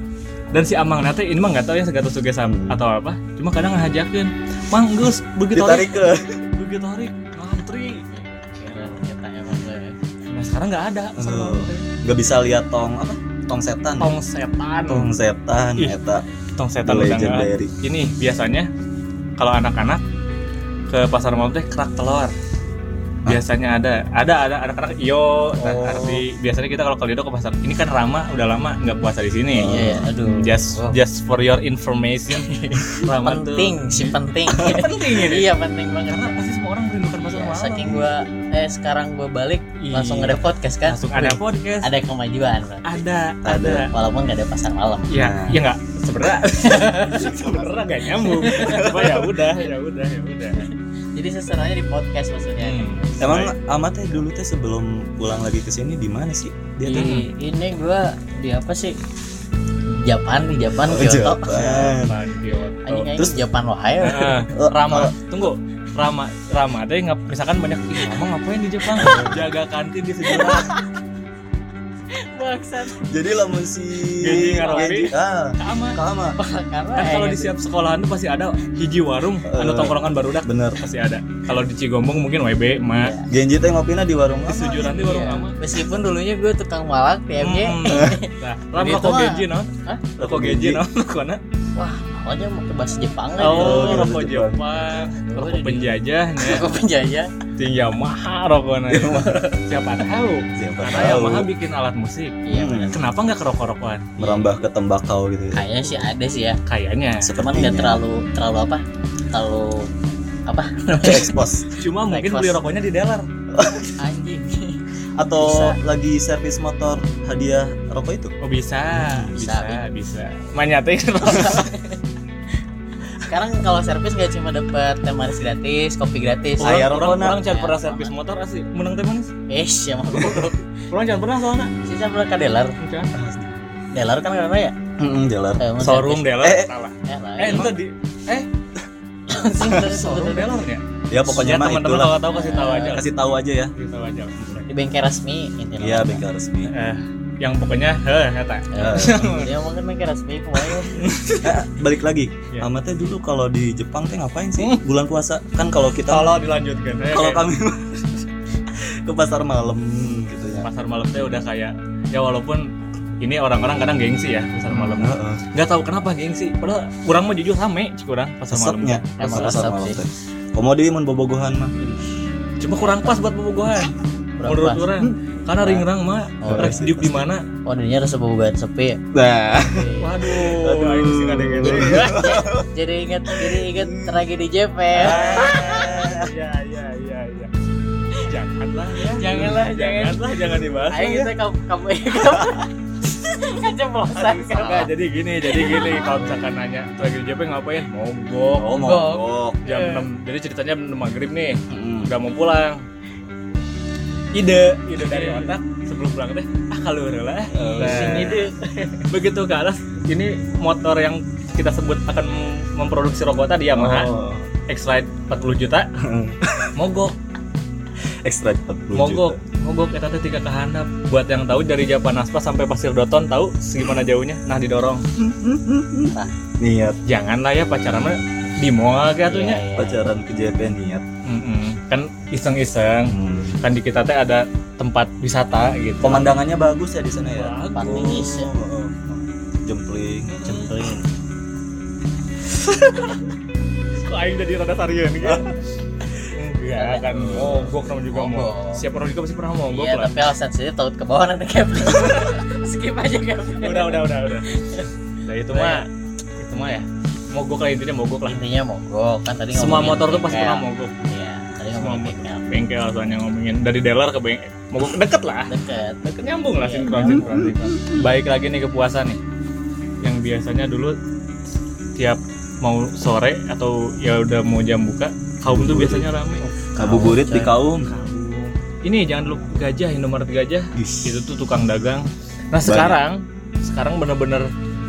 dan si Amang nanti ini mah nggak tahu ya segatus suge sam atau apa cuma kadang ngajakin Mang Gus begitu tarik ditarik ke begitu tarik ngantri Kita Iya, emang eh. gue. nah sekarang nggak ada Oh. pasar Eh. malam teh. nggak bisa lihat tong apa tong setan tong setan tong setan Ih. eta tong the setan udah nggak ya. legendary ini biasanya kalau anak-anak ke pasar malam teh kerak telur biasanya ada ada ada anak-anak iyo Nah, Oh. arti biasanya kita kalau ke Lido ke pasar ini kan Rama udah lama nggak puasa di sini Iya ya, aduh. just Wah, just for your information Rama tuh- penting si penting. penting ini Iya penting banget. karena pasti semua orang merindukan pasar Ya, malam saking gua eh sekarang gua balik Iya. langsung ada podcast kan. langsung ada podcast Ada kemajuan. Bang. ada ada, Ada. Walaupun gak ada pasar malam. ya Nah. ya nggak sebenarnya sebenarnya nggak nyambung cuma ya udah ya udah ya udah Jadi seseranya di podcast maksudnya. Hmm. emang amat teh dulu teh sebelum pulang lagi ke sini di mana sih Iya, dia teh Di, ini gua di apa sih? Japan di Japan Oh, Kyoto. Japan. Anjing Anjing anjing Japan wae. Nah. Eh, Ah, Rama, tunggu. Rama, Rama teh ngap, misalkan banyak "Ih, Rama ngapain di Jepang? Jaga kantin di sebelah. Bangsat. jadi lamun si Genji ngarobi. Genji- ah Sama. kalama Karena Kan kalau eh, di siap sekolahan tuh pasti ada hiji warung anu tongkrongan barudak bener pasti ada. Kalau di Cigombong mungkin WB, Ma. Genji teh ngopina di warung Di apa? Sujuran di warung ya, Iya. Rama. Meskipun dulunya gue tukang malak di MJ. Hmm. Nah, Ram Jadi rokok itu mah- genji no? Hah? Rokok genji no? Mana? Wah, awalnya mau ke bahasa Jepang kan Oh, gitu. rokok Jepang. Jepang, rokok jadi- penjajahnya. Aku penjajah. Tinggi mahal rokoknya. Siapa tahu? Siapa Karena tahu Yamaha bikin alat musik. Iya Hmm. benar. Kenapa nggak ke rokok-rokokan? merambah ke tembakau gitu. ya. Kayaknya sih ada sih ya. Kayaknya. Cuman nggak terlalu terlalu apa? Terlalu apa? expose Cuma Naik mungkin kelas. beli rokoknya di dealer. Anjing. atau Bisa. lagi servis motor hadiah rokok itu. Oh bisa, Bisa, bisa, bisa. Manyatin rokok. Sekarang kalau servis nggak cuma dapat teh manis gratis, kopi gratis. Saya Iya, Orang- rokok, orang Nak. orang can Ya, pernah sama. servis motor asli menang teh manis. Eh, siapa goblok. Pulang jangan pernah soalnya. sih saya pernah ke dealer Enggak. dealer kan karena ya Mm, dealer. Eh, emang Showroom servis. dealer Eh, eh. salah. Ya lah, Eh, emang. entar di eh showroom dealer ya. Ya Ya, pokoknya mah teman-teman itulah. kalau tahu kasih tahu aja. Kasih tahu aja ya. Kasih tahu aja. di bengkel resmi intinya Iya, bengkel resmi. Eh, yang pokoknya heh kata. Ya, Eh. dia mungkin bengkel resmi pokoknya Eh, balik lagi. Iya. Ahmad teh dulu kalau di Jepang teh ngapain sih? Bulan puasa kan kalau kita Kalau dilanjutkan. saya kalau kayak- kami ke pasar malam gitu ya. pasar malam teh udah kayak ya walaupun ini orang-orang kadang gengsi ya pasar malam Heeh. nggak tahu kenapa gengsi padahal kurang mah jujur rame sih kurang pasar malam Sesepnya teh. emang Sesep pasar sih. malam teh. Komodi mun bobogohan mah. cuma kurang pas buat bobogohan Kurang menurut pas. orang karena ringrang mah Oh, rek pasti, diuk di pasti. mana oh dunia harus sebuah sepi Nah, waduh Aduh. aing sih nggak ada yang ngerti. Iya, jadi ingat jadi ingat tragedi ya. JP Ah, ya ya ya ya janganlah ya Janganlah, jangan. janganlah jangan dibahas ayo lah ya. kita kamu kamu keceplosan Aduh, kamu enggak, jadi gini jadi gini kalau misalkan nanya tragedi JP ngapain mogok oh mogok. jam Eh. 6 jadi ceritanya 6 maghrib nih Mm. udah mau pulang ide ide dari otak sebelum pulang teh ah kalau lah Oh, Nah, sini deh begitu ke atas ini motor yang kita sebut akan memproduksi rokok tadi ya, Yamaha Oh. X-Ride 40 juta mogok Extra 40 mogok juta. mogok eta teh tiga kehandap buat yang tahu dari Japan Aspa sampai Pasir Doton tahu segimana jauhnya nah didorong Niat janganlah ya pacaran mah di mall Iya, gatunya iya. pacaran ke JP niat. kan iseng-iseng Hmm. kan di kita teh ada tempat wisata gitu Pemandangannya bagus ya di sana ya. Pantingis ya. Oh, oh. Jempling. ya. cemplung Kok aing jadi rada sarian gitu. Enggak kan mogok namanya juga Mogok. mogok. Siapa orang juga pasti pernah mogok iya lah. tapi alasan sendiri takut ke bawah nanti kayak skip aja kayak Udah udah udah udah. Nah itu mah itu mah ya. Mogok lah intinya mogok lah. intinya mogok kan tadi Semua ngomongin motor tuh pasti bengkel. pernah mogok. iya tadi Semua ngomongin motor. bengkel Bengkel soalnya ngomongin dari dealer ke bengkel. Mogok deket lah. deket Deket nyambung lah Iya. sinkron sinkron. sinkron. Baik lagi nih ke puasa nih. Yang biasanya dulu tiap mau sore atau ya udah mau jam buka kaum tuh biasanya rame. Kabuburit Kaum, di kaum. Ini jangan lupa gajah, Indomaret gajah. Ih, itu tuh tukang dagang nah sekarang sekarang bener-bener